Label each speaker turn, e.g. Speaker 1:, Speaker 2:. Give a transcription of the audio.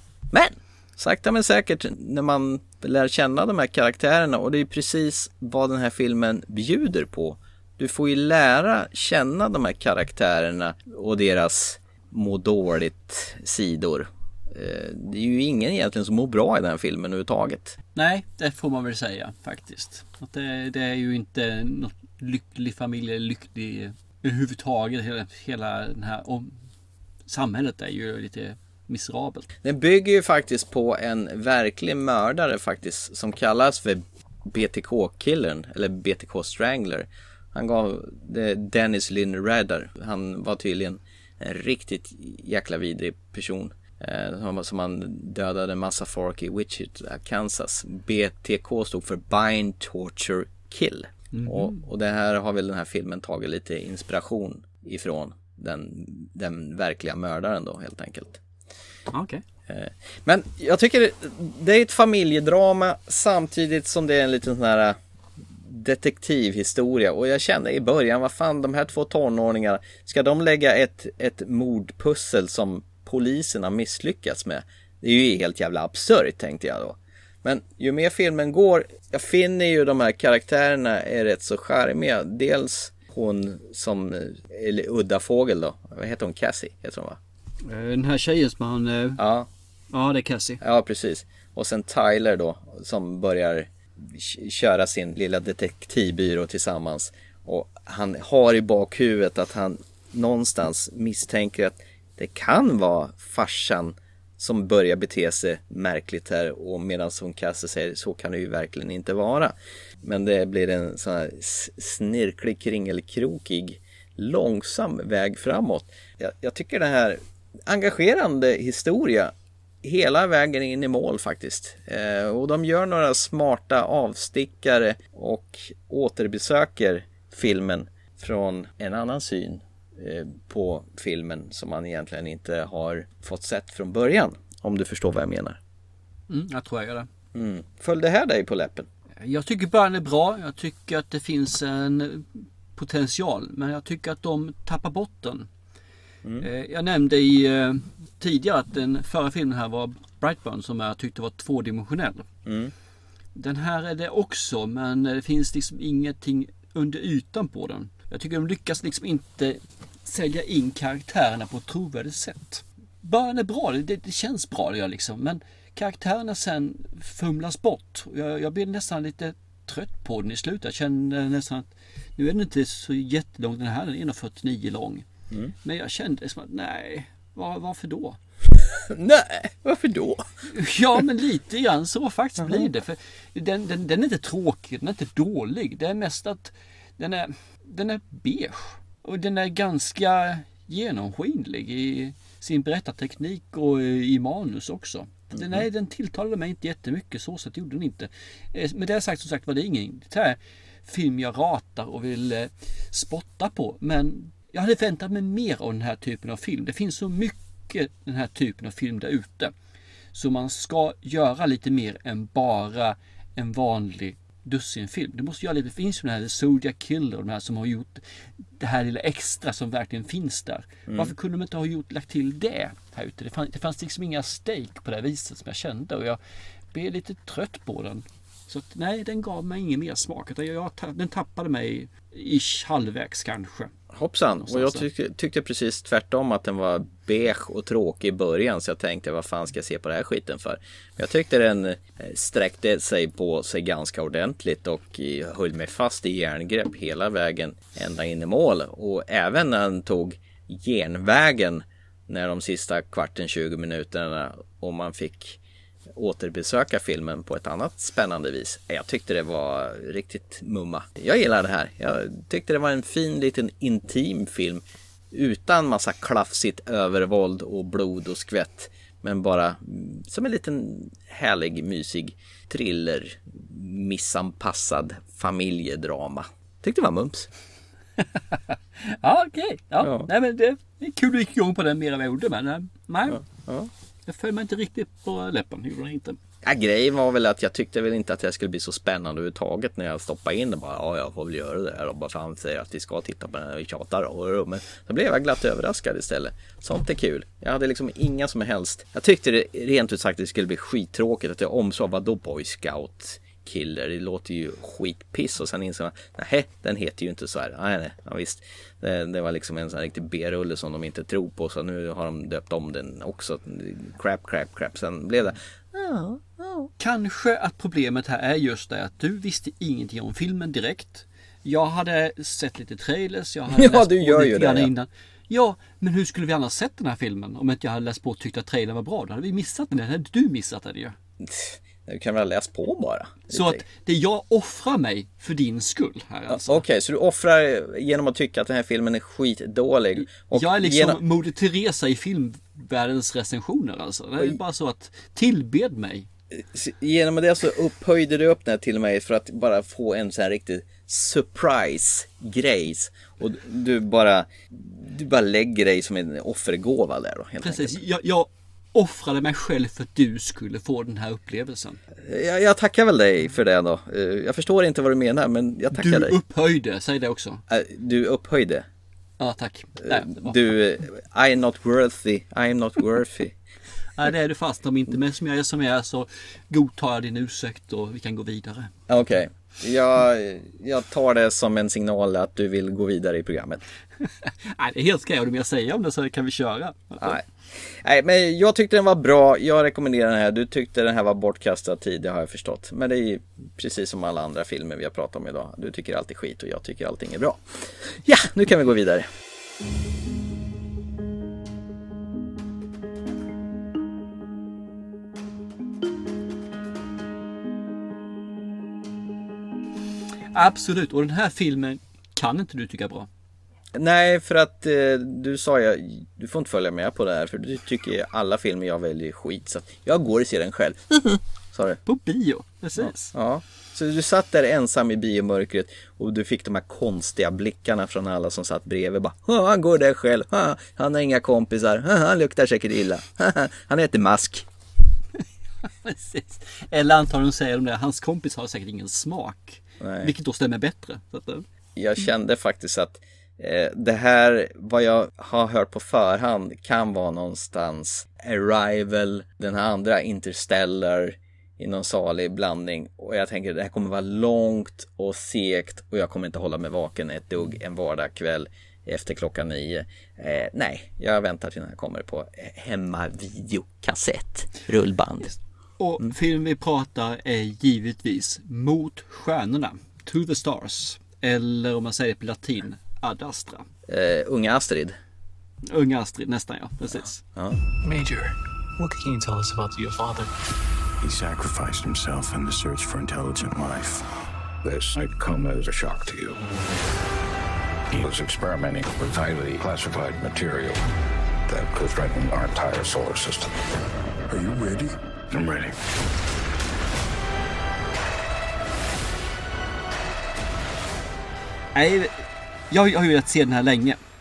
Speaker 1: Men sakta men säkert när man lär känna de här karaktärerna och det är precis vad den här filmen bjuder på. Du får ju lära känna de här karaktärerna och deras må dåligt sidor. Eh, det är ju ingen egentligen som mår bra i den här filmen överhuvudtaget.
Speaker 2: Nej, det får man väl säga faktiskt. Att det, det är ju inte något lycklig familj eller lycklig överhuvudtaget. Hela, hela den här om, samhället är ju lite miserabelt.
Speaker 1: Den bygger ju faktiskt på en verklig mördare faktiskt som kallas för BTK-killen eller BTK Strangler. Han gav Dennis Lynn Redder. Han var tydligen en riktigt jäkla vidrig person. Eh, som- han dödade en massa folk i Wichita, Kansas. BTK stod för Bind, Torture, Kill.
Speaker 2: Mhm.
Speaker 1: Och, och det här har väl den här filmen tagit lite inspiration ifrån. Den, den verkliga mördaren då helt enkelt.
Speaker 2: Okay.
Speaker 1: Eh, men jag tycker det- är ett familjedrama samtidigt som det är en liten sån här eh, detektivhistoria och jag kände i början, vad fan de här två tonåringarna, ska de lägga ett, ett mordpussel som polisen har misslyckats med? Det är ju helt jävla absurt tänkte jag då. Men ju mer filmen går, jag finner ju de här karaktärerna är rätt så charmiga. Dels hon som, eh, eller udda fågel då, vad heter hon? Cassie heter hon va?
Speaker 2: Eh, Den här tjejen som han... eh,
Speaker 1: Ja.
Speaker 2: Ja, det är Cassie.
Speaker 1: Ja, precis. Och sen Tyler då, som börjar köra sin lilla detektivbyrå tillsammans. Och han har i bakhuvudet att han någonstans misstänker att det kan vara farsan som börjar bete sig märkligt här och medan hon Cassie säger så kan det ju verkligen inte vara. Men det blir en sån här snirklig, kringelkrokig långsam väg framåt. Jag, jag tycker det här engagerande historia hela vägen in i mål faktiskt. Eh, och de gör några smarta avstickare och återbesöker filmen från en annan syn eh, på filmen som man egentligen inte har fått sett från början. Om du förstår vad jag menar.
Speaker 2: Mm, jag tror jag gör det.
Speaker 1: Mm. Föll det här dig på läppen?
Speaker 2: Jag tycker början är bra. Jag tycker att det finns en potential. Men jag tycker att de tappar bort den.
Speaker 1: Mm.
Speaker 2: Eh, Jag nämnde i, eh, tidigare att den förra filmen här var Brightburn som jag tyckte var tvådimensionell.
Speaker 1: Mm.
Speaker 2: Den här är det också men det finns liksom ingenting under ytan på den. Jag tycker de lyckas liksom inte sälja in karaktärerna på ett trovärdigt sätt. Början är bra, det, det känns bra det gör liksom. Men karaktärerna sen fumlas bort. Jag, jag blir nästan lite trött på den i slutet. Jag känner nästan att nu är den inte så jättelång den här. Den är 1,49 lång.
Speaker 1: Mm.
Speaker 2: Men jag kände som att nej, var, varför då?
Speaker 1: Nej, varför då?
Speaker 2: Ja men lite grann så faktiskt blir det. För den, den, den är inte tråkig, den är inte dålig. Det är mest att den är, den är beige. Och den är ganska genomskinlig i sin berättarteknik och i manus också. Den, nej, den tilltalade mig inte jättemycket, så sätt gjorde den inte. Eh, Med det sagt som sagt var det ingen det här film jag ratar och vill eh, spotta på. Men jag hade väntat mig mer av den här typen av film. Det finns så mycket den här typen av film där ute. Så man ska göra lite mer än bara en vanlig dussinfilm. Du måste göra lite, det finns ju den här Zodiac Killer, de här som har gjort det här lilla extra som verkligen finns där.
Speaker 1: Mm.
Speaker 2: Varför kunde de inte ha gjort, lagt till det här ute? Det fanns, det fanns liksom inga stake på det här viset som jag kände och jag blev lite trött på den. Så att, nej, den gav mig ingen mer smak. Jag, jag, den tappade mig ish halvvägs kanske.
Speaker 1: Hoppsan, och jag tyckte, tyckte precis tvärtom att den var beige och tråkig i början så jag tänkte vad fan ska jag se på den här skiten för? Men jag tyckte den eh, sträckte sig på sig ganska ordentligt och eh, höll mig fast i järngrepp hela vägen ända in i mål. Och även när den tog genvägen när de sista kvarten 20 minuterna och man fick återbesöka filmen på ett annat spännande vis. Jag tyckte det var riktigt mumma. Jag gillar det här. Jag tyckte det var en fin liten intim film utan massa klafsigt övervåld och blod och skvätt. Men bara som en liten härlig, mysig thriller, missanpassad familjedrama. Tyckte det var mums.
Speaker 2: Ja, okej. Ja.
Speaker 1: Ja.
Speaker 2: Nej, men det är kul att du gick igång på den mer än vad jag gjorde. Men eh, nej,
Speaker 1: Ja
Speaker 2: jag föll mig inte riktigt på läppen. Gjorde den inte.
Speaker 1: Ja, grejen var väl att jag tyckte väl inte att det skulle bli så spännande överhuvudtaget när jag stoppade in det. Bara, ja, jag får väl göra det här och bara för han säger att vi ska titta på den här och tjatar. Och, men då blev jag glatt överraskad istället. Sånt är kul. Jag hade liksom inga som helst. Jag tyckte det rent ut sagt det skulle bli skittråkigt att jag omsade vadå Boy Scout Killer. Det låter ju skitpiss och sen insåg man nej, den heter ju inte så här. Nej, nej, ja, visst. Det, det var liksom en sån här riktig B-rulle som de inte tror på så nu har de döpt om den också. Crap, crap, crap. Sen blev det ja, ja.
Speaker 2: Kanske att problemet här är just det att du visste ingenting om filmen direkt. Jag hade sett lite trailers. Jag hade
Speaker 1: Ja,
Speaker 2: läst
Speaker 1: du gör
Speaker 2: lite
Speaker 1: ju det,
Speaker 2: grann
Speaker 1: ja.
Speaker 2: Innan. Ja, men hur skulle vi annars sett den här filmen? Om inte jag hade läst på och tyckt att trailern var bra. Då hade vi missat den. Det hade du missat den ju.
Speaker 1: Du kan väl ha läst på bara.
Speaker 2: Så att det jag offrar mig för din skull här alltså.
Speaker 1: Okej, så du offrar genom att tycka att den här filmen är skitdålig. Och
Speaker 2: jag är liksom
Speaker 1: genom...
Speaker 2: Moder Teresa i filmvärldens recensioner alltså. Det är bara så att tillbed mig.
Speaker 1: Genom det så upphöjde du upp den här till mig för att bara få en sån här riktig surprise grejs. Och du bara, du bara lägger dig som en offergåva där då helt
Speaker 2: Precis.
Speaker 1: enkelt.
Speaker 2: Jag, jag offrade mig själv för att du skulle få den här upplevelsen.
Speaker 1: Jag, jag tackar väl dig för det då. Eh, Jag förstår inte vad du menar men jag tackar
Speaker 2: Du
Speaker 1: dig.
Speaker 2: upphöjde, säg det också.
Speaker 1: Eh, Du upphöjde.
Speaker 2: Ja, tack. Nej, det var-
Speaker 1: Du, eh, I'm not worthy, I'm not worthy.
Speaker 2: Nej, det är du fast. Om inte med som jag är som jag är så godtar jag din ursäkt och vi kan gå vidare.
Speaker 1: Okej, jag, jag tar det som en signal att du vill gå vidare i programmet.
Speaker 2: Nej, det är helt okej. Du mer att säga om det så kan vi köra.
Speaker 1: Nej. Nej, men jag tyckte den var bra. Jag rekommenderar den här. Du tyckte den här var bortkastad tid, det har jag förstått. Men det är ju precis som alla andra filmer vi har pratat om idag. Du tycker allt är skit och jag tycker allting är bra. Ja, nu kan vi gå vidare.
Speaker 2: Absolut. Och den här filmen kan inte du tycka bra.
Speaker 1: Nej, för att eh, du sa jag, du får inte följa med på det här för du tycker alla filmer jag väljer är skit. Så jag går och ser den själv. Sa du?
Speaker 2: På bio, precis.
Speaker 1: Ja. Så du satt där ensam i biomörkret och du fick de här konstiga blickarna från alla som satt bredvid. Bara, "Ja, han går där själv, Ha, han har inga kompisar, Ha, han luktar säkert illa, Ha, han äter mask.
Speaker 2: Precis. Eller antagligen säger de det, hans kompis har säkert ingen smak.
Speaker 1: Nej.
Speaker 2: Vilket då stämmer bättre.
Speaker 1: Jag kände faktiskt att det här, vad jag har hört på förhand, kan vara någonstans Arrival, den här andra Interstellar i någon salig blandning. Och jag tänker det här kommer vara långt och segt och jag kommer inte hålla mig vaken ett dugg en vardagkväll efter klockan nio. Eh, nej, jag väntar till den här kommer på eh, hemmavideokassett, rullband.
Speaker 2: Och filmen vi pratar är givetvis Mot stjärnorna, To the Stars. Eller om man säger det på latin, Ad Astra.
Speaker 1: Eh, unga Astrid.
Speaker 2: Unga Astrid, nästan ja, precis.
Speaker 1: Ja.
Speaker 3: Major, what can you tell us about your father?
Speaker 4: He sacrificed himself in the search for intelligent life. This might come as a shock to you. He was experimenting with highly classified material that could threaten our entire solar system. Are you ready? I'm ready.
Speaker 2: Nej, jag har ju velat se den här länge.